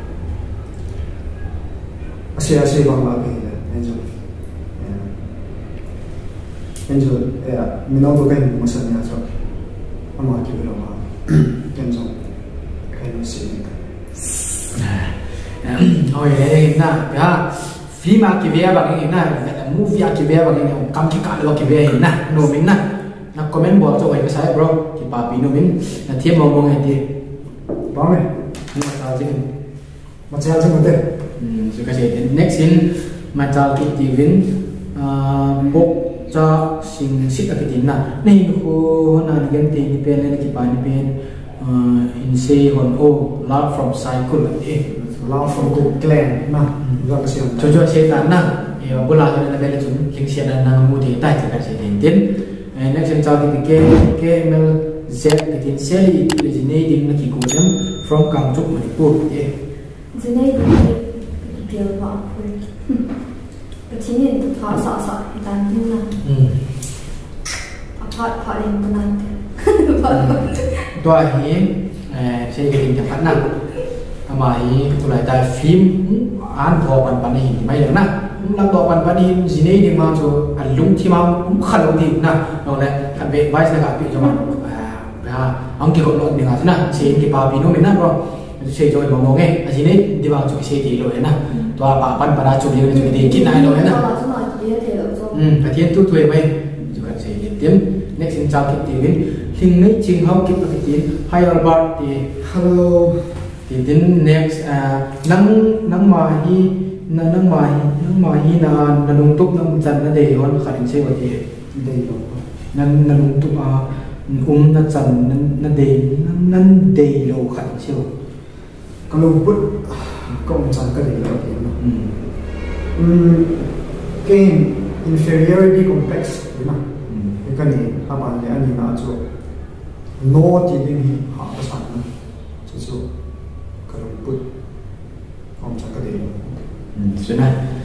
na sa na Asia Asia bang lagi ya, Angel. Angel, ya, minau tu kan masa ni aja. Ama kira lah, Angel, kan mesti. ôi em na ya phim mà kì về bằng cái na movie kì về bằng cái cầm kì cả được kì về na no mình na na comment bỏ cho cái sai bro bà pin no mình na thêm mong mong cái gì Bang ni, nhưng mà sao chứ macam macam mana? so cái gì? Next in mà chào kì tì vin bốc cho sinh xích cái tin na này khu na cái tiền ni pen này kì bà ni pen. In say hon oh love from cycle. Eh Lao from Cook Glen, nah, juga kesian. cho cho xe tán na thì bữa lại là bây giờ chúng kinh xe là năng mua thì tại thì cái xe tiền tiền next chân sau thì cái cái mail z cái tiền xe đi là gì này tiền là kỳ cố lắm from càng chúc mà đi buộc thế Giờ này thì điều vào cái chính là tụt phá sợ sợ đàn tin là ừ apart apart in cái này tôi hi xe cái tiền chẳng phát năng mà hi tôi lại tại phim án thọ bàn bàn hình mấy lần na làm thọ bàn bàn hình gì này thì mà cho ăn lúng thì mà cũng khăn lúng thì na rồi này khăn về vai sẽ gặp bị cho mà à ông kia còn nói đừng à na xe cái bà bị nó mình na bro xe cho mà ngồi nghe. À gì này đi vào chỗ xe thì rồi na tôi bà bàn bà đã chụp đi chụp đi kỹ này rồi nó là được rồi. Ừ và thiên tu thuê mày. Cho các xe điện tiến next in chào kịp tiền hình này chính hậu kịp cái tiền hay Albert thì Hello, thì đến next à nắng nắng mà hi na nắng mà hi nắng mà hi na na lung tuk nam chan na de hon kharin se wati đây rồi. na lung tuk a um na chan na na de na na de lo kharin se Kalau put, kau macam kan dia. Lagi. um Hmm, cái inferiority complex, đúng không? um cái này các bạn để anh nhìn cho nó thì đến hi họ có sẵn cho cho cái đồng bút không chắc cái đấy so na